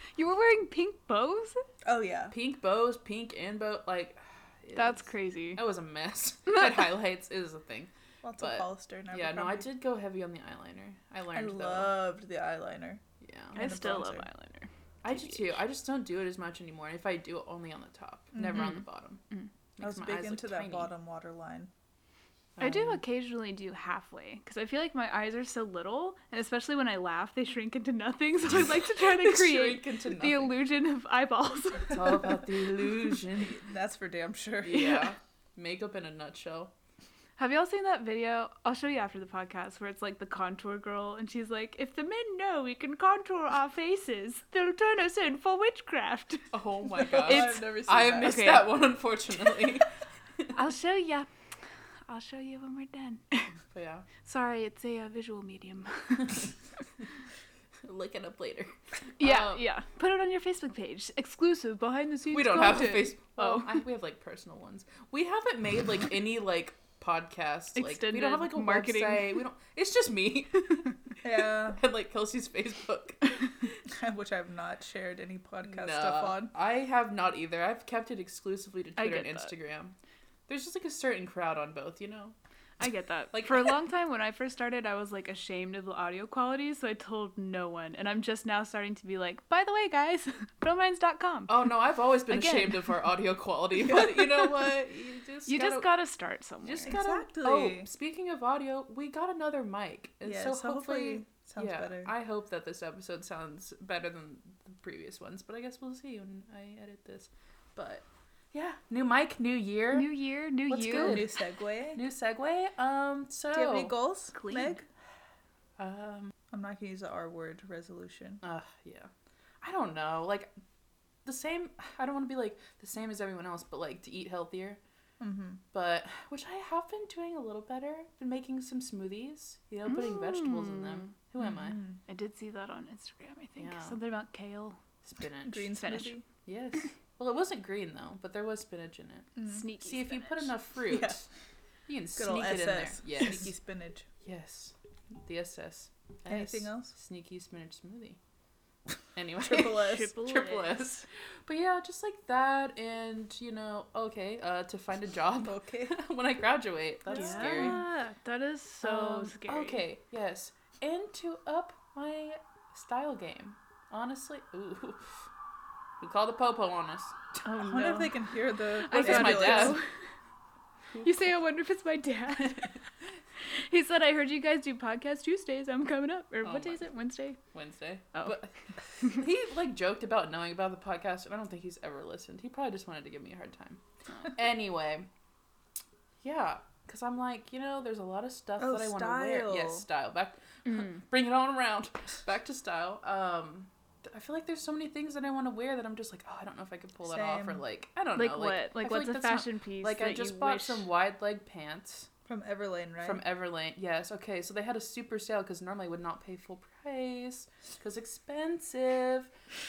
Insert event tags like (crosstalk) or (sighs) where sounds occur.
You were wearing pink bows? Oh yeah. Pink bows, pink and bow. Like, (sighs) it That's was- crazy. That was a (laughs) mess. (laughs) that highlights is a thing. Lots But- of Hollister and yeah, no, I Abercrombie. did go heavy on the eyeliner. I I learned though. loved the eyeliner. Yeah, I and a still love bronzer. eyeliner. I do too. I just don't do it as much anymore. And if I do, only on the top, never on the bottom. Mm-hmm. Makes I was my big eyes look into that tiny. bottom water line. I do Um, occasionally do halfway because I feel like my eyes are so little, and especially when I laugh, they shrink into nothing. (laughs) So I like to try to create Shrink into the nothing. illusion of eyeballs. (laughs) It's all about the illusion. That's for damn (laughs) sure. yeah, makeup in a nutshell. Have y'all seen that video? I'll show you after the podcast where it's like the contour girl, and she's like, "If the men know we can contour our faces, they'll turn us in for witchcraft." (laughs) Oh (laughs) my gosh. It's- (laughs) I've never seen I that. missed Okay. that one, (laughs) unfortunately. I'll show ya. I'll show you when we're done. but yeah, Sorry, it's a uh, visual medium. look it up later. Yeah, Um, yeah. Oh. Put it on your Facebook page. Exclusive behind the scenes. we don't have a content. Facebook. Well, Oh. I, we have like personal ones. We haven't made (laughs) like any like podcast. Like we don't have Extended like a marketing. website. We don't. It's just me (laughs) (laughs) Yeah, and like Kelsey's (laughs) Facebook. which I've not shared any podcast No, stuff on. I have not either. I've kept it exclusively to I Twitter and get that. Instagram. There's just like a certain crowd on both, you know. I get that. Like- Like for (laughs) a long time when I first started, I was like ashamed of the audio quality, so I told no one. And I'm just now starting to be like, by the way, guys, (laughs) filmminds.com. Oh no, I've always been Again. ashamed of our audio quality, but you know what? You just you gotta, just gotta start somewhere. just gotta. Exactly. Oh, speaking of audio, we got another mic, and yeah, so, so hopefully, sounds yeah, better. I hope that this episode sounds better than the previous ones, but I guess we'll see when I edit this. But yeah, new mic, new year, new year, new Let's you. go. New segue. new segue. Um, so Do you have any goals, Clean. Meg? um. I'm not gonna use the R word resolution. Uh, yeah. I don't know. Like, the same. I don't want to be like the same as everyone else, but like to eat healthier. Mm-hmm. But which I have been doing a little better. Been making some smoothies. You know, putting vegetables in them. Who am Mm-hmm. I? Hmm. I did see that on Instagram, I think. Yeah. Something about kale. Spinach. Green Spinach. smoothie. Yes. Well, it wasn't green though, but there was spinach in it. Sneaky. See, if you put spinach. enough fruit, Yeah. you can Mm. Good sneak old it in there. SS. Yes. Sneaky spinach. yes. The SS. Anything else? Sneaky spinach smoothie. (laughs) Anyway. Triple S. Triple, triple S. S. But yeah, just like that, and you know, okay, uh, to find a job Okay. (laughs) when I graduate. That's yeah, scary. That is so Um, scary. Okay, yes, and to up my style game. Honestly, ooh, (laughs) who called the popo on us? (laughs) Oh, I no. wonder if they can hear the. I It's my gotta dad. (laughs) go. You say, I wonder if it's my dad. (laughs) he said, I heard you guys do podcast Tuesdays. I'm coming up. Or Oh what day my- is it? Wednesday? Wednesday. Oh. (laughs) But he like joked about knowing about the podcast, and I don't think he's ever listened. He probably just wanted to give me a hard time. Oh. Anyway, yeah, because I'm like, you know, there's a lot of stuff Oh, that I want to wear. style. Yes, style. Back, (laughs) Oh. Mm. bring it on around. Back to style. Um, th- I feel like there's so many things that I want to wear that I'm just like, oh, I don't know if I could pull that off, or Same. like, I don't Like know, what? Like, I feel what's a that's not- fashion piece? Like that I just you bought wish... some wide leg pants From Everlane, right? from Everlane. Yes. Okay. So they had a super sale because normally I would not pay full price because expensive,